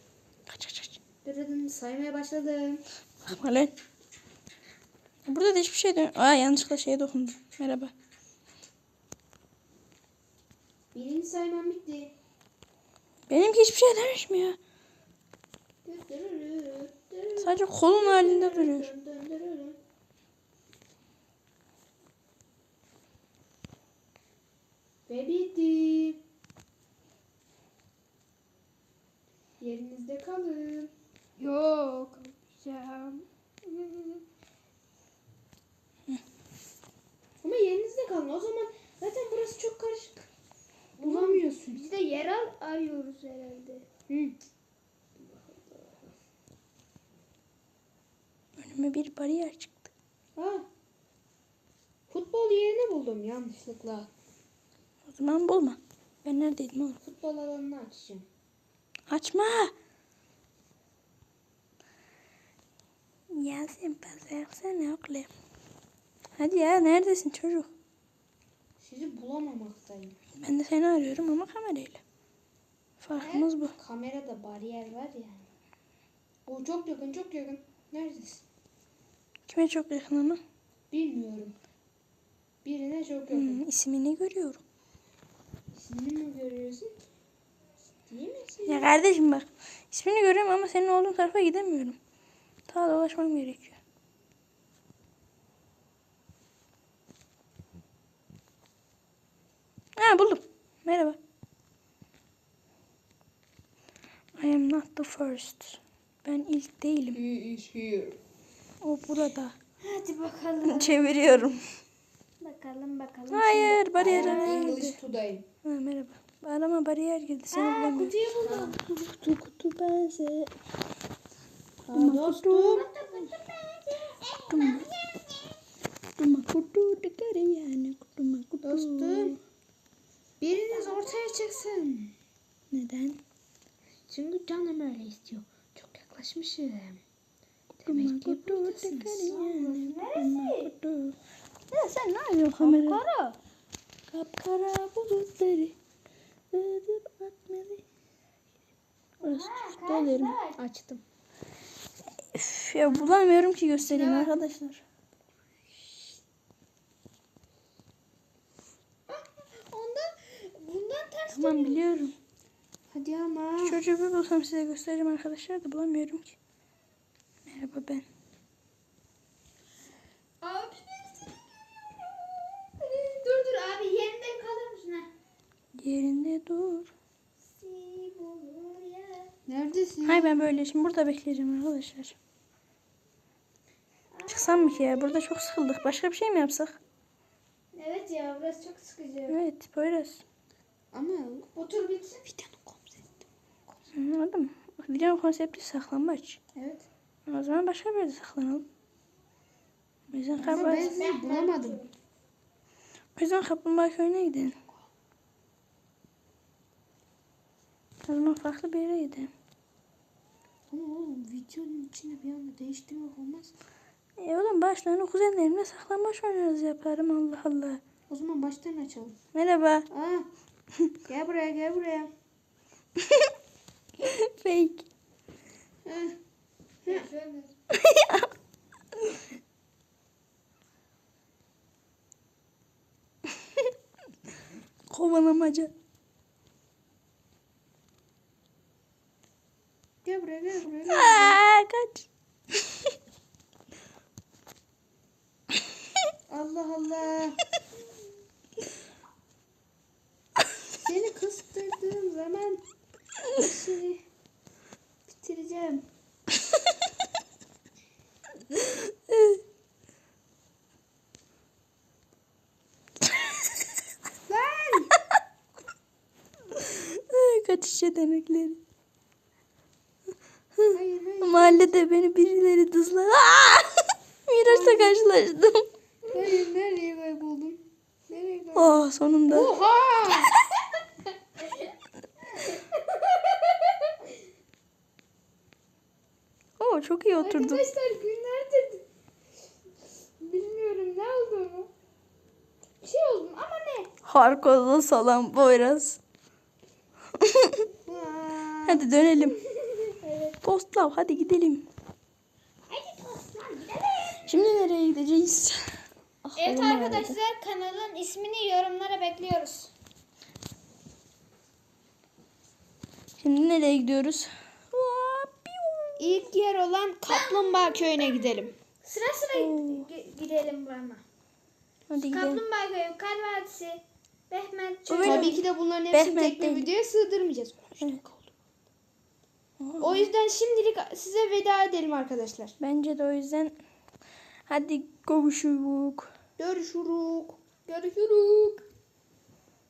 Kaç kaç kaç. Dırıdın, saymaya başladım. Bakma lan. Burada da hiçbir şey dön. Aa yanlışlıkla şeye dokundum. Merhaba. Birinci saymam bitti. Benimki hiçbir şey dönüşmüyor. Sadece kolun halinde duruyor. Ve bitti. Yerinizde kalın. Yok. Güzel. Ama yerinizde kalın. O zaman zaten burası çok karışık. Bulamıyorsun. Biz de yer al arıyoruz herhalde. Hı. Önüme bir bariyer çıktı. Ha. Futbol yerini buldum yanlışlıkla. O zaman bulma. Ben neredeydim oğlum? Futbol alanını açacağım. Açma. Ya sen pas versene oğlum. Hadi ya neredesin çocuk? Sizi bulamamaktayım. Ben de seni arıyorum ama kamerayla. Farkımız bu. Kamerada bariyer var yani. O çok yakın çok yakın. Neredesin? Kime çok yakın ama? Bilmiyorum. Birine çok yakın. Hmm, ismini görüyorum. İsmini mi görüyorsun? Değil misin? Ya kardeşim bak. ismini görüyorum ama senin olduğun tarafa gidemiyorum. Ta dolaşmam gerekiyor. Ha buldum. Merhaba. I am not the first. Ben ilk değilim. He is here. O burada. Hadi bakalım. Çeviriyorum. bakalım bakalım. Hayır bariyer araya girdi. English today. Ha, merhaba. Arama bariyer girdi. Seni Aa, bulamıyorum. kutuyu buldum. Kutu kutu bense. Ha, dostum. Kutuma. Kutuma Kutuma Demek ki buradasınız. kutu. Ya sen ne yapıyorsun kamera? Kara. Kapkara bulutları. Ödüp atmalı. Orası yerim. Açtım. Üf, ya bulamıyorum ki göstereyim arkadaşlar. Ondan bundan ters Tamam biliyorum. Hadi ama. Çocuğu bir bulsam size göstereceğim arkadaşlar da bulamıyorum ki. Merhaba ben. Abi. Dur dur abi yerinde kalır mısın ha? Yerinde dur. Neredesin? Hay ben böyle şimdi burada bekleyeceğim arkadaşlar. Çıksam mı ki ya? Burada çok sıkıldık. Başka bir şey mi yapsak? Evet ya burası çok sıkıcı. Evet Poyraz. Ama Otur bitsin. videonun. Anladın mı? Videonun konsepti saklambaç. Evet. O zaman başka bir yerde saklanalım. O yüzden kaplumbağa, ben bulamadım. o yüzden kaplumbağa köyüne gidelim. O zaman farklı bir yere gidelim. Ama oğlum videonun içine bir anda değiştirmek olmaz. E oğlum başlarına kuzenlerimle saklambaç oynarız yaparım Allah Allah. O zaman baştan açalım. Merhaba. Aa, gel buraya gel buraya. Fake. Kovalamaca. Gel buraya gel buraya. Gel. Aa, kaç. Allah Allah. zaman işini bitireceğim. Lan! Kaçış yetenekleri. Hayır hayır. Mahallede beni birileri dızlar. Aa! Miraç'la karşılaştım. Hayır nereye kayboldum? Nereye kayboldum? Oh sonunda. Oha! Oo çok iyi oturdum. Arkadaşlar günlerdir bilmiyorum ne olduğunu. Bir şey oldum ama ne? Harikoza salam Boyraz. Hadi dönelim. Postlav hadi gidelim. Hadi dostlar gidelim. Şimdi nereye gideceğiz? Ah, Evet oğlum nerede? arkadaşlar kanalın ismini yorumlara bekliyoruz. Şimdi nereye gidiyoruz? İlk yer olan Kaplumbağa köyüne gidelim. Sıra sıra gi- gidelim burama. Hadi gidelim. Kaplumbağa Köyü, Kar Vadisi, Behmet Çölü. Tabii ki de bunların hepsini Behmet tek bir videoya sığdırmayacağız. Evet. O yüzden şimdilik size veda edelim arkadaşlar. Bence de o yüzden hadi kavuşuk. Görüşürük. Görüşürük.